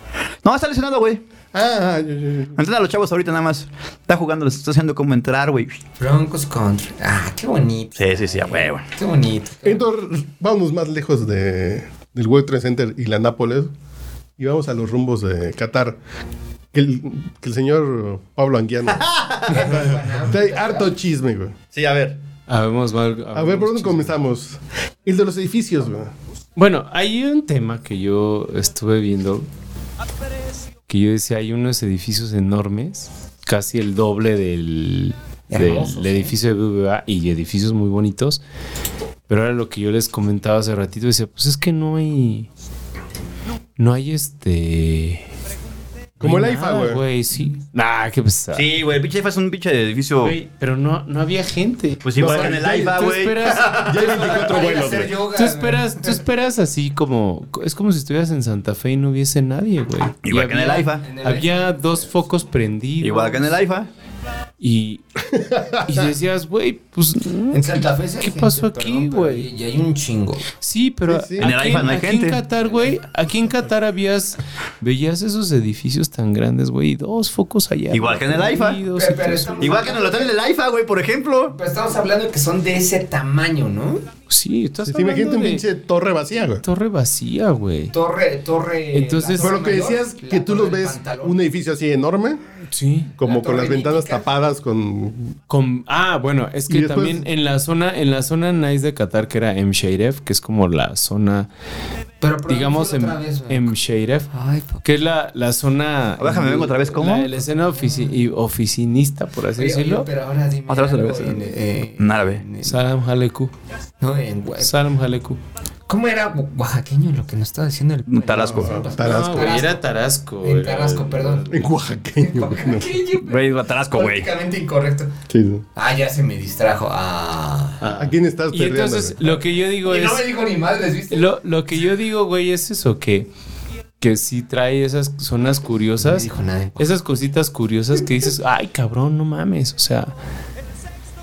No, está lesionado, güey. Ah, ah, yo- yo- yo. Entrena a los chavos ahorita nada más. Está jugando, les está haciendo cómo entrar, güey. Broncos Country. Ah, qué bonito. Sí, sí, sí, a huevo. Qué bonito. Entonces, vamos más lejos de, del World Trade Center y la Nápoles y vamos a los rumbos de Qatar. Que el, que el señor Pablo Anguiano. Hay harto chisme, güey. Sí, a ver. Habemos mal- A ver, ¿por habemos dónde comenzamos? El de los edificios, güey. Bueno, hay un tema que yo estuve viendo que yo decía, hay unos edificios enormes, casi el doble del, del- Hermosos, del edificio de BBVA y edificios muy bonitos. Pero era lo que yo les comentaba hace ratito, decía, pues es que no hay... No hay este... Como no hay el AIFA, nada, güey. sí. Nah, qué pesado. Sí, güey, el pinche IFA es un pinche edificio. Güey, pero no, no había gente. Pues No, igual o sea, que en ya- el IFA, tú güey. esperas- Ya hay 24 Para ir a vuelos, hacer güey. yoga, Tú güey. esperas, tú esperas así como. Es como si estuvieras en Santa Fe y no hubiese nadie, güey. Igual Y que en el había- IFA. En el- Había dos focos prendidos. Igual que en el IFA. Y, y decías, güey, pues. mm, En Santa Fe sí hay ¿Qué gente, pasó perdón, aquí, pero güey? Y y hay un chingo. Sí, pero Sí, sí. aquí En el iPhone no hay aquí gente. en Qatar, güey, aquí en Qatar habías, veías esos edificios tan grandes, güey, y dos focos allá. Igual que en el IFA. prendidos Pero- y pero todo estamos- eso. Igual que en el hotel del IFA, güey, por ejemplo. Pero estamos hablando que son de ese tamaño, ¿no? Sí, estás Sí, Imagínate hablando un de pinche torre vacía, güey. torre vacía, güey. Torre, torre. la Entonces- Pero torre lo que mayor, decías, la que tú torre los del ves pantalón. un edificio así enorme, Sí. como La con torre las ventanas mítica. tapadas con... Con- ah, bueno, es Y que después- también en la zona, en la zona nice de Qatar, que era Msheiref, que es como la zona, Pero probemos digamos, otra em- vez, güey. Msheiref, Ay, papá. que es la, la zona. A ver, déjame vengo otra vez, ¿cómo? La, la escena ofici- y oficinista, por así Oye, oye, decirlo. pero ahora dime. Otra vez, otra algo vez. en, eh, En árabe. en- Salam Haleku. no, en Oaxaca. Salam Haleku. ¿Cómo era o- oaxaqueño lo que nos estaba diciendo el Un tarasco. Tarasco. No, güey, era Tarasco. En era- Tarasco, perdón. En oaxaqueño, güey. no. Oaxaqueño, Güey, batarasco, güey. Políticamente incorrecto. Sí, sí. Ah, ya se me distrajo. Ah. ¿A quién estás Y perdiendo? entonces, lo que yo digo Y es. no me dijo ni madres, ¿viste? Lo, lo que yo digo, güey, es eso, que, que sí trae esas zonas No me curiosas. dijo nada. Esas cositas curiosas que dices, ay cabrón, no mames, o sea,